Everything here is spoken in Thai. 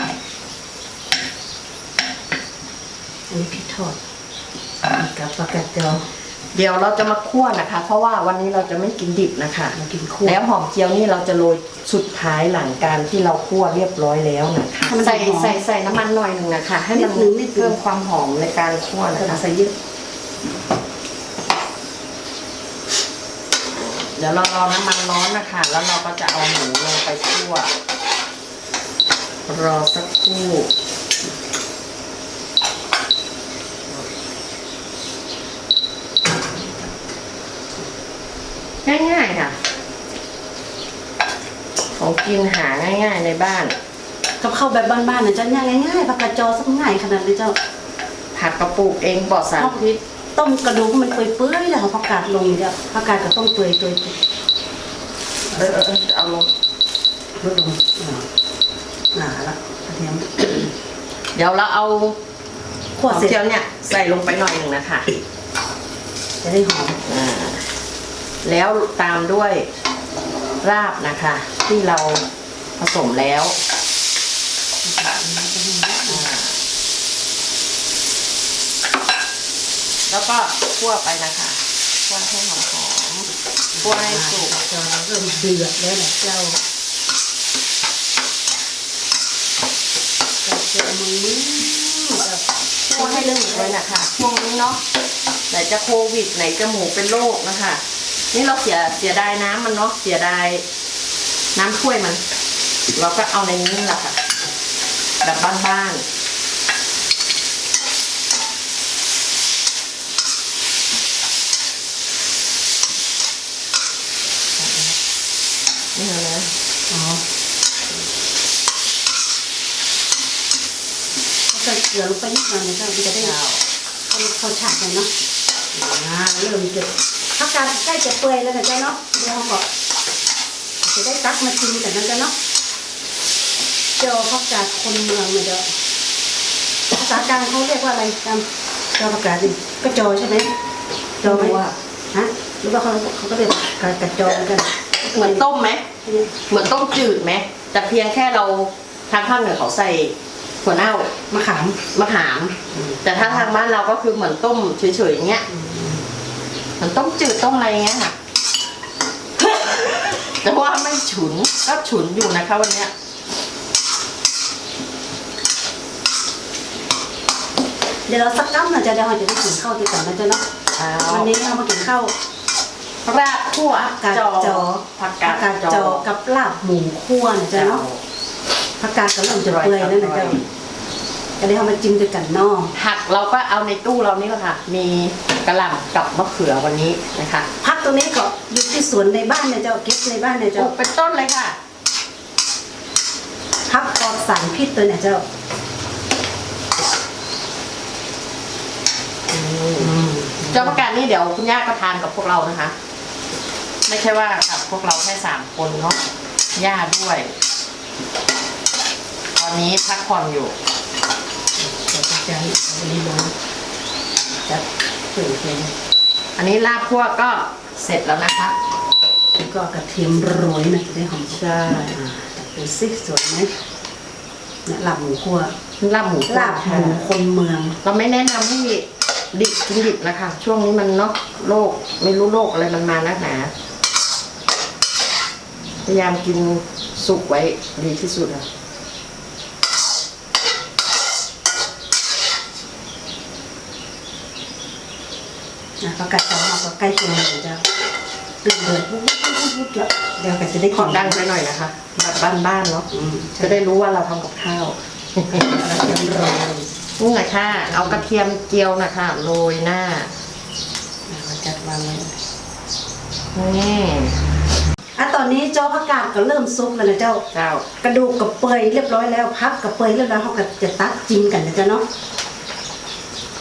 อันนี้พริกทอดกับผักกาดจอเดี๋ยวเราจะมาคั่วนะคะ เพราะว่าวันนี้เราจะไม่กินดิบนะคะมากินคั่วแล้วหอมเจียวนี่เราจะโรยสุดท้ายหลังการที่เราคั่วเรียบร้อยแล้วนะคะให้มันใส่หอมใส่ใส่น้ำมันหน่อยหนึ่งนะคะ ให้มันนิดนึงนิดนึงเพิ่มความหอมในการคั่วนะจะคะใส่เยอะ เดี๋ยวเรารอน้ำมันร้อนนะคะ แล้วเราก็จะเอาหมูลงไปคั่ว รอสักครู่ ง่ายๆค่ะ ของกินหาง่ายๆในบ้าน กับข้าวแบบบ้านๆนะเจ้าง่ายง่ายๆผักกาดจอสักง่ายขนาดนี้เจ้าผักกระปุกเองปลอดสารพิษ ต้มกระดูกให้มันเปื่อยๆแล้วเอาผักกาดลงเจ้าผักกาดก็ต้องเปื่อยๆเออเออเออเอาลงลดลงอ่าหนาละกระเทียมเดี๋ยวเราเอาคั่วหอมเสร็จเจียวเนี่ยใส่ลงไปหน่อยหนึ่งนะคะจะได้หอมอ่าแล้วตามด้วยราบนะคะ ที่เราผสมแล้วอ่า แล้วก็คั่วไปนะคะคั่วให้หอมๆคั่วให้สุกจอเริ่มเดือดแล้วนะเจ้าจะเจอมือนี้แบบคั่วให้เรื่องเลยนะคะช่วงนี้เนาะไหนจะโควิดไหนจะหมูเป็นโรคนะคะ นี่เราเสียเสียดายน้ำมันเนาะเสียดายน้ำถ้วยมัน เราก็เอาในนี้แหละค่ะแบบบ้านๆ นี่เลยอ๋อเขาใส่เกลือลงไปนิดหน่อยนะเจ้ามันจะได้เจ้าเขาเขาฉาดเลยเนาะอ่าเริ่มจะพักการใกล้จะเปื่อยแล้วนะเจ้าเนาะเดี๋ยวเขาก็จะได้ตักมาชิมกันนะเจ้าเนาะเจ้าพักกาดคนเมืองเนี่ยเจ้าภาษากลางเขาเรียกว่าอะไรจำเจ้าพักกาดนี่กระจอใช่ไหมจอไหมว่าฮะหรือว่าเขาเขาก็เรียกกระกระจอเหมือนกัน เหมือนต้มไหมเหมือนต้มจืดไหมแต่เพียงแค่เราทางภาคเหนือเขาใส่ถั่วเน่ามะขามมะขาม แต่ถ้าทางบ้านเราก็คือเหมือนต้มเฉยๆอย่างเงี้ยเหมือนต้มจืดต้มอะไรเงี้ยค่ะ แต่ว่าไม่ฉุนก็ฉุนอยู่นะคะวันเนี้ยเดี๋ยวเราสักกั๊นะเจ้าเดี๋ยวเราจะได้กินข้าวด้วยกันนะเจ้าเนาะเอาวันนี้เรามากินข้าวราก ขั่วผักกาดจอผักผักากดกาดจจออกับลาบหมูคั่วนะเจ้าเนาะผักกาดกับเริ่มจะเปื่อยแล้วนะเจ้าก็ได้เอามาจิ้มด้วยกันเนอกผักเราก็เอาในตู้เรานี่แหละค่ะ มีกระหล่ำกับมะเขือวันนี้นะคะผักตรงนี้ก็อยู่ที่สวนในบ้านเนี่ยเจ้าเก็บในบ้านเนี่ยปลูเจ้ากเป็นต้นเลยค่ะผักปลอดสารพิษตัวเนี่ยเจ้าเจ้าประกาศนี่เดี๋ยวคุณย่าก็ทานกับพวกเรานะคะ ไม่ใช่ว่ากับพวกเราแค่สามคนเนาะย่าด้วย ตอนนี้พักผ่อนอยู่เดี๋ยวจะจะวันนี้ลงจะเปื่อยเลยอันนี้ลาบพวกก็เสร็จแล้วนะคะแล้วก็กระเทียมโรยหน่อยจะได้หอมใช่อ่าดูสิสวยไหมเนี่ยลาบหมูคั่วลาบหมูลาบหมูคนเมือง เราไม่แนะนำให้ดิบกินดิบนะคะ ช่วงนี้มันเนาะโรคไม่รู้โรคอะไรมันมานักหนา พยายามกินสุกไว้ดีที่สุดอะนะประกาศจะมาก็ใกล้ตัวเลยเจ้าเดือดเดือดปุ๊บปุ๊บปุ๊บปุ๊บแล้วเดี๋ยวก็จะได้ขกิอนดังไปหน่อยนะคะแบบบ้านๆเนาะอืมจะได้รู้ว่าเราทำกับข้าวกระเทียมโรยนี่ไงค่ะ เอากระเทียมเจียวนะคะโรยหน้าอะเราจัดวางไว้นี่ อะตอนนี้เจ้าผักกาดก็เริ่มซุกแล้วนะเจ้า เจ้า กระดูกกับเปื่อยเรียบร้อยแล้วพักกับเปื่อยเรียบร้อยเขาก็จะตักจิ้มกันนะเจ้าเนาะ